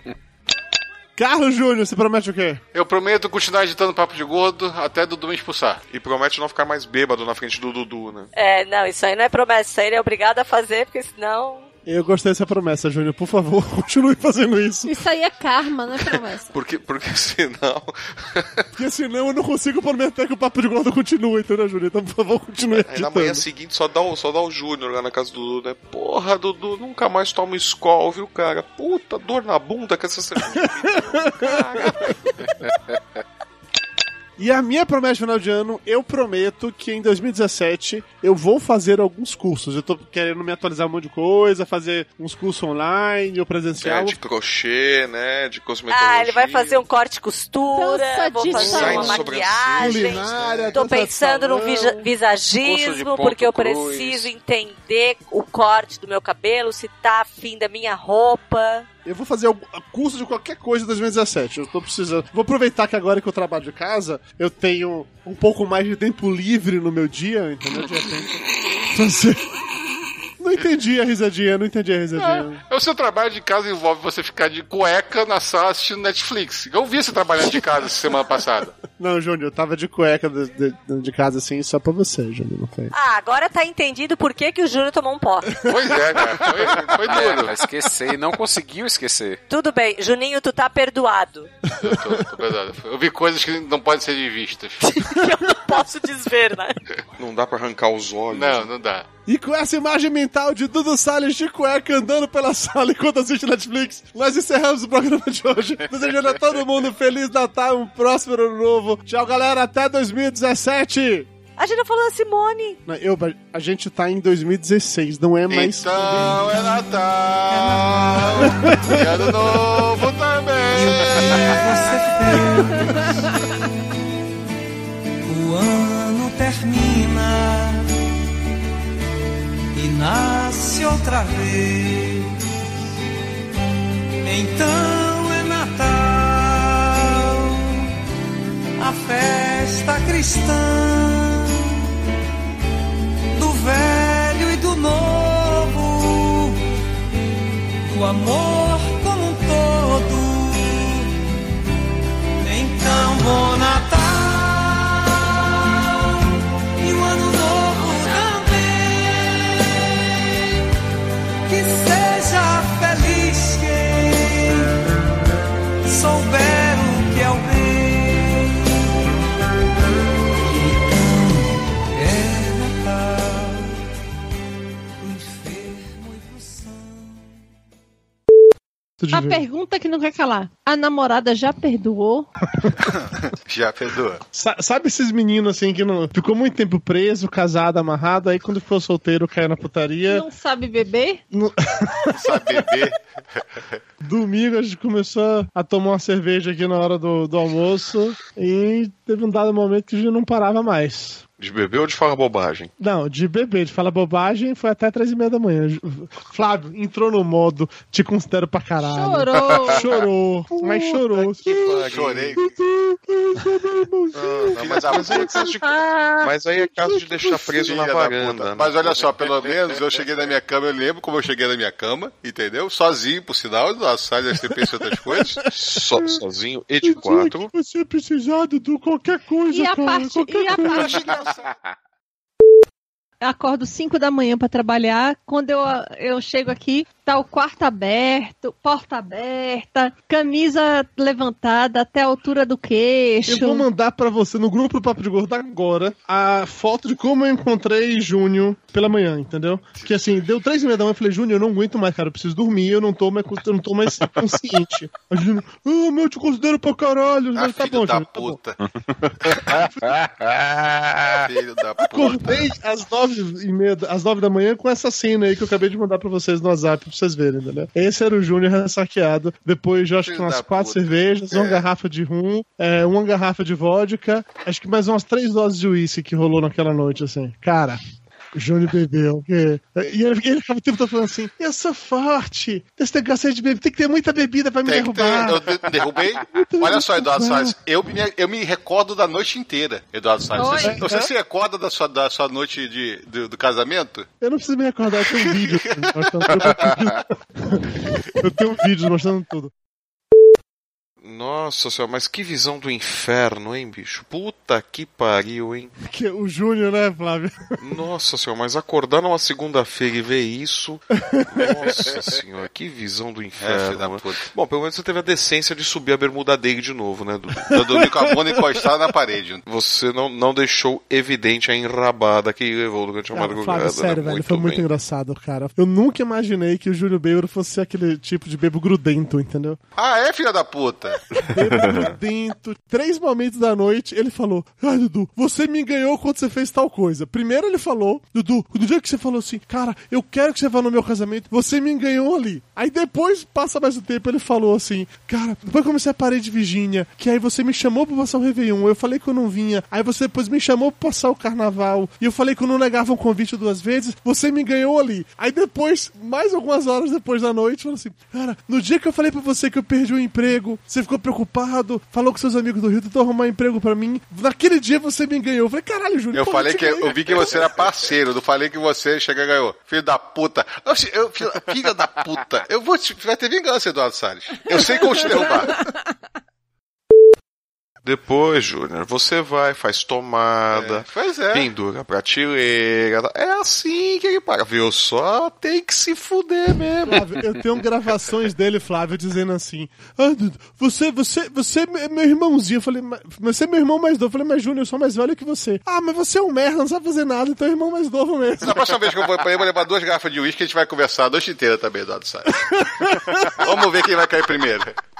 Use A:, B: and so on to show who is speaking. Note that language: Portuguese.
A: Carlos Júnior, você promete o quê?
B: Eu prometo continuar editando papo de gordo até Dudu me expulsar.
C: E promete não ficar mais bêbado na frente do Dudu, né?
D: É, não, isso aí não é promessa, isso aí ele é obrigado a fazer, porque senão.
A: Eu gostei dessa promessa, Júnior. Por favor, continue fazendo isso.
E: Isso aí é karma, não é promessa.
C: Porque, porque senão
A: Porque senão eu não consigo prometer que o papo de gordo continue, entendeu, Júnior? Então, por favor, continue
C: Aí na manhã
A: editando.
C: seguinte só dá, o, só dá o Júnior lá na casa do Dudu, né? Porra, Dudu, nunca mais toma escol, viu, cara? Puta, dor na bunda com essa cerveja.
A: E a minha promessa de final de ano, eu prometo que em 2017 eu vou fazer alguns cursos. Eu tô querendo me atualizar um monte de coisa, fazer uns cursos online um ou presencial.
C: É, de crochê, né? De cosmetologia.
D: Ah, ele vai fazer um corte e costura,
E: Dança
D: vou
E: de
D: fazer
C: salão.
D: uma
C: Design de
D: maquiagem.
A: Culinária,
D: Tô
A: dança de
D: pensando no
A: salão.
D: visa-
F: Curso de
D: visagismo,
F: ponto
D: porque eu
F: cruz.
D: preciso entender o corte do meu cabelo, se tá afim da minha roupa.
A: Eu vou fazer o curso de qualquer coisa em 2017. Eu tô precisando. Vou aproveitar que agora que eu trabalho de casa, eu tenho um pouco mais de tempo livre no meu dia, entendeu? De repente. fazer- Não entendi a risadinha, não entendi a risadinha.
B: É, o seu trabalho de casa envolve você ficar de cueca na sala assistindo Netflix. Eu vi você trabalhando de casa essa semana passada.
A: Não, Júnior, eu tava de cueca de, de- de casa assim, só pra você, Júnior, não foi?
D: Ah, agora tá entendido por que, que o Júlio tomou um pó.
B: Pois é, cara. Foi, foi
F: É,
B: duro.
F: vai esquecer e não conseguiu esquecer.
D: Tudo bem, Juninho, tu tá perdoado.
B: Eu, tô- tô pesado. Eu vi coisas que não podem ser vistas.
D: Posso desver, né?
C: Não dá pra arrancar os olhos.
B: Não, não dá.
A: E com essa imagem mental de Dudu Salles de cueca andando pela sala enquanto assiste Netflix, nós encerramos o programa de hoje. Desejando a todo mundo um Feliz Natal, um próspero ano novo. Tchau, galera. Até 2017.
D: A gente tá falando da Simone.
A: Não, eu, a gente tá em 2016, não é mais.
B: Então é Natal. e ano novo também.
G: o ano termina e nasce outra vez. Então é Natal, a festa cristã do velho e do novo, do amor como um todo. Então, bom Natal e o ano novo também. Que seja feliz quem souber o que é o bem. Então, é Natal.
E: A pergunta que não quer calar. A namorada já perdoou?
B: Já perdoa.
A: Sa- sabe esses meninos assim que não ficou muito tempo preso, casado, amarrado, aí quando ficou solteiro caiu na putaria.
E: Não sabe beber?
A: No-
B: Sabe beber?
A: Domingo a gente começou a tomar uma cerveja aqui na hora do, do almoço e teve um dado momento que a gente não parava mais.
C: De beber ou de falar bobagem?
A: Não, de beber, de falar bobagem, foi até três e meia da manhã. Ju- Flávio, entrou no modo, te considero pra caralho.
B: Chorou.
A: Ah, Chorou, mas chorou.
B: Chorei.
C: Não, mas, mas aí é caso de,
E: Ah,
C: mas aí é caso de deixar preso na
B: Filha é da
C: varanda.
B: puta.
C: né?
B: Mas olha só, pelo menos eu cheguei na minha cama, eu lembro como eu cheguei na minha cama, entendeu? Sozinho, por sinal, na sala de STP e outras coisas.
A: Tá
C: sozinho
B: e
A: Eu tinha que você é precisado de qualquer coisa,
E: E a
A: cara.
E: parte-
A: qualquer
E: e a
A: coisa.
E: parte Eu acordo 5 da manhã pra trabalhar. Quando eu, eu chego aqui, tá o quarto aberto, porta aberta, camisa levantada até a altura do queixo.
A: Eu vou mandar pra você no grupo do Papo de Gordo agora a foto de como eu encontrei Júnior pela manhã, entendeu? Porque assim, deu três e meia da manhã, eu falei, Júnior, eu não aguento mais, cara, eu preciso dormir, eu não tô mais, eu não tô mais consciente. Aí o Júnior, ah, meu, eu te considero pra caralho. Eu
B: Ah,
A: falei, tá bom, Júnior, tá bom.
B: Filho da
A: Acordei às nove, e meia, às nove da manhã com essa cena aí que eu acabei de mandar pra vocês no WhatsApp, pra vocês verem, entendeu? Esse era o Júnior saqueado. Depois, eu acho que
B: Filho
A: umas
B: da
A: quatro cervejas, uma garrafa de rum, é, uma garrafa de vodka, acho que mais umas três doses de uísque que rolou naquela noite, assim. Cara. o Júnior bebeu. que- E ele, ele ficava o tempo todo falando assim: Eu sou forte, esse negócio aí de beber, tem que ter muita bebida pra me
B: Tem que ter-
A: derrubar.
B: eu de- derrubei. Olha só, Eduardo Salles, eu me, eu me recordo da noite inteira, Eduardo Salles. Você,
A: Oi.
B: se- você se recorda da sua, da sua noite de, do, do casamento?
A: Eu não preciso me acordar, eu tenho um vídeo mostrando tudo. Eu tenho vídeos mostrando tudo.
C: Nossa senhora, mas que visão do inferno, hein, bicho? Puta que pariu, hein?
A: Que o Júnior, né, Flávio?
C: Nossa senhora, mas acordar numa segunda-feira e ver isso. Nossa senhora, que visão do
B: É, filho da
C: inferno. né? Bom, pelo menos você teve a decência de subir a bermuda dele de novo, né, Dudu?
B: Eu dormi com a bunda encostada na parede.
C: Você não, não deixou evidente a enrabada que levou durante a
A: Cara,
C: madrugada.
A: Flávio,
C: né?
A: sério, velho, foi muito engraçado, cara. Eu nunca imaginei que o Júnior Beiro fosse aquele tipo de bebo grudento, entendeu?
B: Ah, é, filha da puta?
A: Grudento. Três momentos da noite, ele falou: Ai, Dudu, você me enganou quando você fez tal coisa. Primeiro ele falou: Dudu, no dia que você falou assim, cara, eu quero que você vá no meu casamento, você me enganou ali. Aí depois, passa mais um tempo, ele falou assim: Cara, depois comecei a parei de Virgínia, que aí você me chamou pra passar o Réveillon, eu falei que eu não vinha, aí você depois me chamou pra passar o carnaval, e eu falei que eu não negava um convite duas vezes, você me ganhou ali. Aí depois, mais algumas horas depois da noite, falou assim: Cara, no dia que eu falei pra você que eu perdi o emprego, você ficou preocupado, falou com seus amigos do Rio, tentou arrumar emprego pra mim, naquele dia você me ganhou. Eu falei: Caralho, Júlio,
B: Eu
A: pô,
B: falei
A: te
B: que eu
A: ganhei."
B: vi que você era parceiro, não falei que você chega e ganhou. Filho da puta. Eu, eu- filho- filha da puta. Eu vou te, vai ter vingança, Eduardo Salles. Eu sei como te derrubar.
C: Depois, Júnior, você vai, faz tomada,
B: pois é.
C: pendura a prateleira. tá? É assim que ele paga, viu? Só tem que se fuder mesmo.
A: Flávio, eu tenho gravações dele, Flávio, dizendo assim: "Ah, Dudu, você, você, você é meu irmãozinho. Eu falei, "Mas você é meu irmão mais novo. Eu falei, mas Júnior, eu sou mais velho que você. Ah, mas você é um merda, não sabe fazer nada, então é irmão mais novo mesmo.
B: Na próxima vez que eu for pra ele, eu vou levar duas garrafas de uísque e a gente vai conversar a noite inteira também, Eduardo Salles. Vamos ver quem vai cair primeiro.